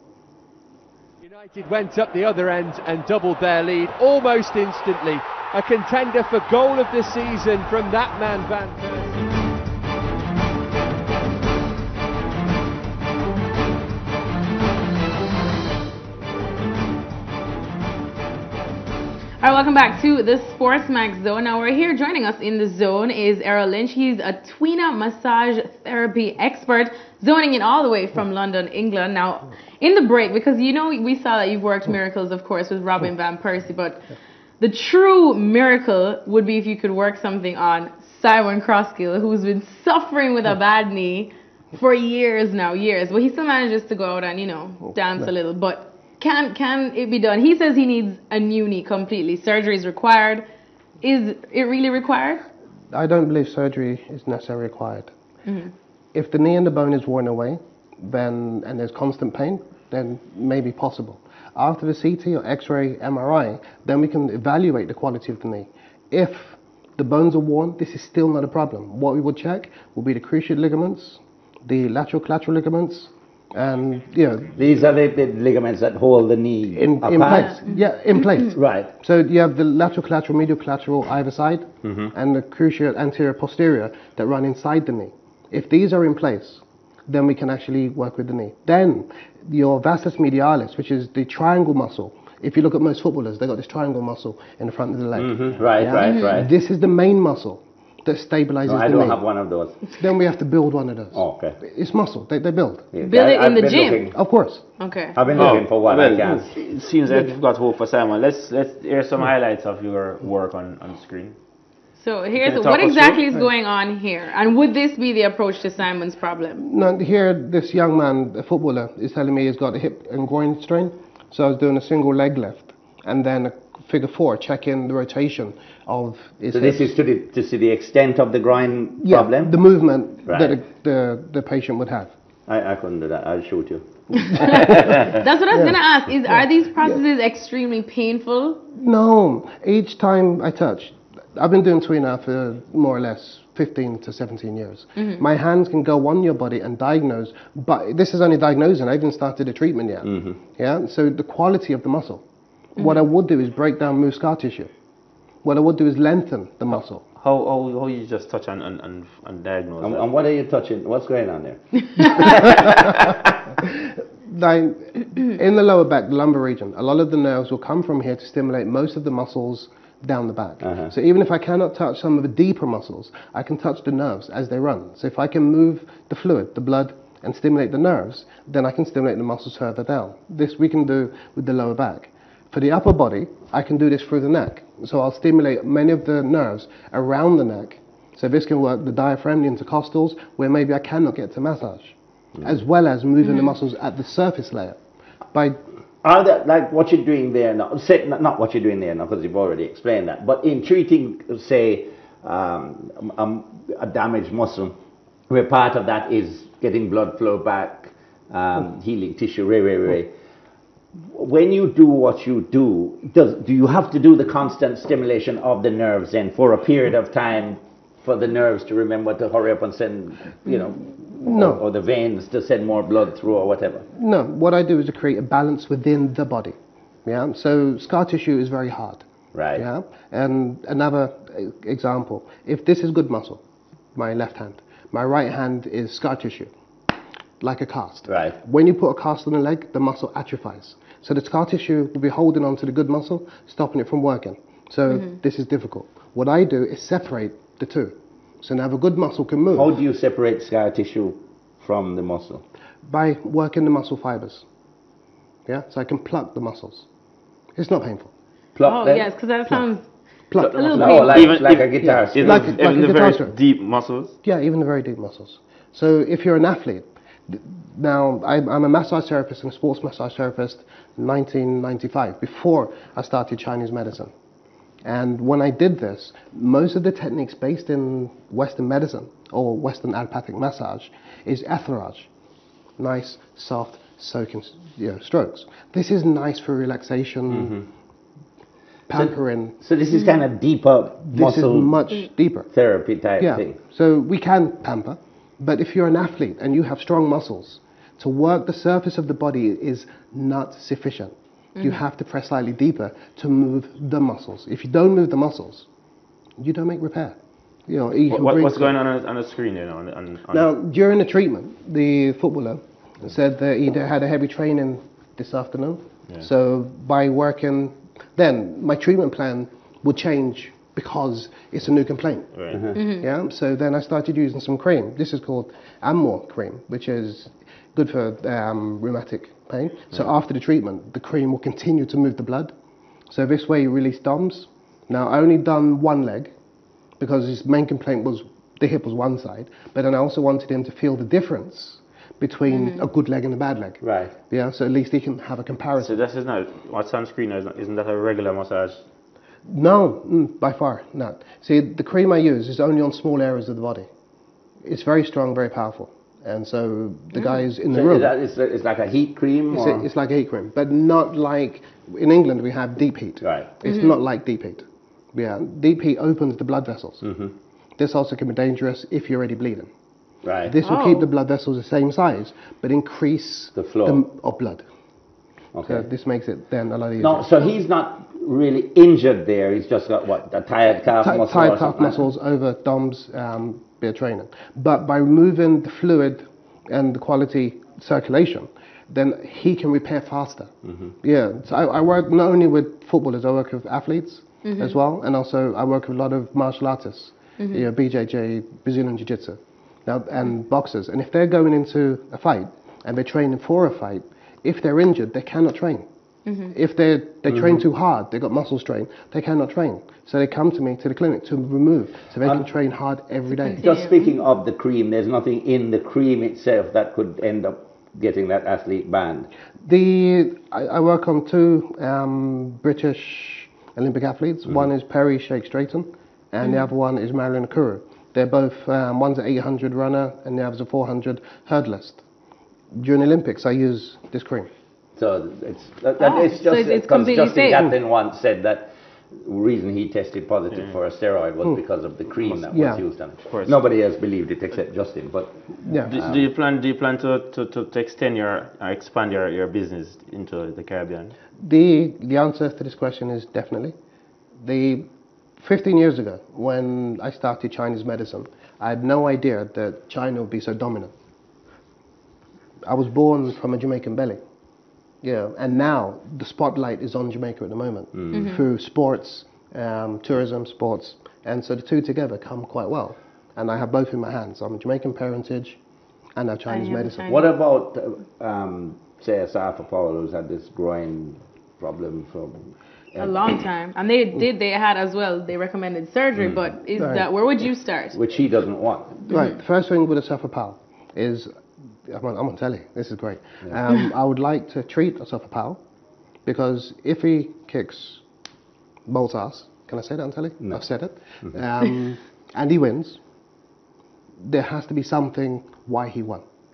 United went up the other end and doubled their lead almost instantly. A contender for goal of the season from that man, Van Persie. Right, welcome back to the Sports Max Zone. Now we're here. Joining us in the zone is Errol Lynch. He's a Tuina massage therapy expert, zoning in all the way from London, England. Now, in the break, because you know we saw that you've worked miracles, of course, with Robin van Persie, but the true miracle would be if you could work something on Simon Crosskill, who's been suffering with a bad knee for years now, years. But he still manages to go out and you know dance a little, but. Can can it be done? He says he needs a new knee completely. Surgery is required. Is it really required? I don't believe surgery is necessarily required. Mm-hmm. If the knee and the bone is worn away, then and there's constant pain, then maybe possible. After the CT or X-ray, MRI, then we can evaluate the quality of the knee. If the bones are worn, this is still not a problem. What we would check will be the cruciate ligaments, the lateral collateral ligaments, and you know, These are the, ligaments that hold the knee in, in place. Yeah, in place. Right. So you have the lateral collateral, medial collateral either side, mm-hmm. and the cruciate anterior posterior that run inside the knee. If these are in place, then we can actually work with the knee. Then your vastus medialis, which is the triangle muscle. If you look at most footballers, they got this triangle muscle in the front of the leg. Mm-hmm. Right, Yeah? right, right. This is the main muscle that stabilizes No, I the don't knee. have one of those. Then we have to build one of those. Oh, okay. It's muscle. They, they build. Yeah, Build I- it in I've the gym. looking- Of course. Okay. I've been Oh, looking for one. I well, can't. It seems like you've got hope for Simon. Let's let's hear some hmm. highlights of your work on, on screen. So here's what exactly is going on here, and would this be the approach to Simon's problem? No, here this young man, a footballer, is telling me he's got a hip and groin strain. So I was doing a single leg lift, and then a figure four, checking the rotation of his So this is to, the, to see the extent of the groin yeah, problem? the movement Right. that the, the, the patient would have. I, I couldn't do that. I'll shoot you. That's what I was gonna ask. Is are these processes extremely painful? No, each time I touch, I've been doing Twee for more or less 15 to 17 years. Mm-hmm. My hands can go on your body and diagnose, but this is only diagnosing. I haven't started the treatment yet. Mm-hmm. Yeah, so the quality of the muscle. Mm-hmm. What I would do is break down move scar tissue. What I would do is lengthen the muscle. How how, how you just touch on on, on, on diagnose And, and what are you touching? What's going on there? Like, in the lower back, the lumbar region, a lot of the nerves will come from here to stimulate most of the muscles down the back. Uh-huh. So even if I cannot touch some of the deeper muscles, I can touch the nerves as they run. So if I can move the fluid, the blood, and stimulate the nerves, then I can stimulate the muscles further down. This we can do with the lower back. For the upper body, I can do this through the neck. So I'll stimulate many of the nerves around the neck. So this can work the diaphragm, the intercostals, where maybe I cannot get to massage, as well as moving the muscles at the surface layer. By Are that like what you're doing there now? Say, not, not what you're doing there now, because you've already explained that. But in treating, say, um, um, a damaged muscle, where part of that is getting blood flow back, um, healing tissue, ray, ray, ray. When you do what you do, does do you have to do the constant stimulation of the nerves then for a period of time for the nerves to remember to hurry up and send, you know, No. or, or the veins to send more blood through or whatever? no, what I do is to create a balance within the body. Yeah. So scar tissue is very hard. Right. Yeah. And another example, if this is good muscle, my left hand, my right hand is scar tissue, like a cast. Right. When you put a cast on the leg, the muscle atrophies. So the scar tissue will be holding on to the good muscle, stopping it from working. So mm-hmm. this is difficult. What I do is separate the two. So now the good muscle can move How do you separate scar tissue from the muscle? by working the muscle fibers. Yeah. So I can pluck the muscles. It's not painful. Pluck Oh them? yes, because that sounds Pluck. a little No, painful. like, Even like if- a guitar. yeah. string. Like- even like a the guitar very string. deep muscles. Yeah, even the very deep muscles. So if you're an athlete, th- now I'm, I'm a massage therapist and a sports massage therapist in 1995, before I started Chinese medicine. And when I did this, most of the techniques based in Western medicine or Western allopathic massage is effleurage. Nice, soft, soaking you know, strokes. This is nice for relaxation, mm-hmm. pampering. So this is kind of deeper this muscle is much deeper. therapy type Yeah. thing. So we can pamper, but if you're an athlete and you have strong muscles, to work the surface of the body is not sufficient. You mm-hmm. have to press slightly deeper to move the muscles. If you don't move the muscles, you don't make repair. You know, you What, what- what's going on on on the screen there? On, on, on Now, during the treatment, the footballer said that he had a heavy training this afternoon. So by working, then my treatment plan would change because it's a new complaint. Right. Mm-hmm. Mm-hmm. Yeah. So then I started using some cream. This is called Ammor cream, which is good for um, rheumatic pain. So after the treatment, the cream will continue to move the blood. So this way you release DOMS. Now I only done one leg because his main complaint was the hip was one side, but then I also wanted him to feel the difference between mm-hmm. a good leg and a bad leg. Right. Yeah. So at least he can have a So comparison. this is not my sunscreen screen. Is not, isn't that a regular massage? No, mm, by far not. See, the cream I use is only on small areas of the body. It's very strong, very powerful, and so the guys in the So room. is that, it's, it's like a heat cream It's, or? a, it's like a heat cream, but not like in England we have deep heat. Right. It's not like deep heat. Yeah, deep heat opens the blood vessels. Mm-hmm. This also can be dangerous if you're already bleeding. Right. This will Oh. keep the blood vessels the same size, but increase The flow. m- of blood. okay. So this makes it then a lot easier. No, so he's not really injured there. He's just got what a tired calf Ti- muscle. tight or calf something like muscles over DOMS um, bit of training. But by removing the fluid and the quality circulation, then he can repair faster. Mm-hmm. Yeah, so I, I work not only with footballers, I work with athletes as well, and also I work with a lot of martial artists, you know, BJJ, Brazilian Jiu Jitsu, now, and boxers. And if they're going into a fight and they're training for a fight, if they're injured, they cannot train. If they they train Mm-hmm. too hard, they got muscle strain, they cannot train. So they come to me to the clinic to remove, so they Um, can train hard every day. Just speaking of the cream, there's nothing in the cream itself that could end up getting that athlete banned. The I, I work on two um, British Olympic athletes. Mm-hmm. One is Perri Shakes-Drayton, and the other one is Marilyn Okoro. They're both um, one's an 800 runner and the other's a 400 hurdlist. During Olympics, I use this cream. So it's that, that ah, Oh, it's so just it's- it's completely Justin safe. Gatlin once said that the reason he tested positive for a steroid was hmm. because of the cream that Yeah. was used on it. course. Nobody else believed it except Justin, but Yeah. Um, do, do you plan? Do you plan to, to, to, to extend your uh, expand your, your business into the Caribbean? The the answer to this question is definitely. The 15 years ago, when I started Chinese medicine, I had no idea that China would be so dominant. I was born from a Jamaican belly. Yeah, and now the spotlight is on Jamaica at the moment through sports, um, tourism, sports, and so the two together come quite well. And I have both in my hands. I'm Jamaican parentage, and I have Chinese have medicine. Chinese- what about, um, say, Asafa Powell, who's had this groin problem from. a long time, and they did. They had as well. They recommended surgery, but is Right. that where would you start? Which he doesn't want. Right. The first thing with Asafa Powell is, I'm on, I'm on telly. This is great. Um, I would like to treat myself a Pal because if he kicks Bolt's ass, can I say that on telly? No. I've said it. Um, and he wins. There has to be something why he won.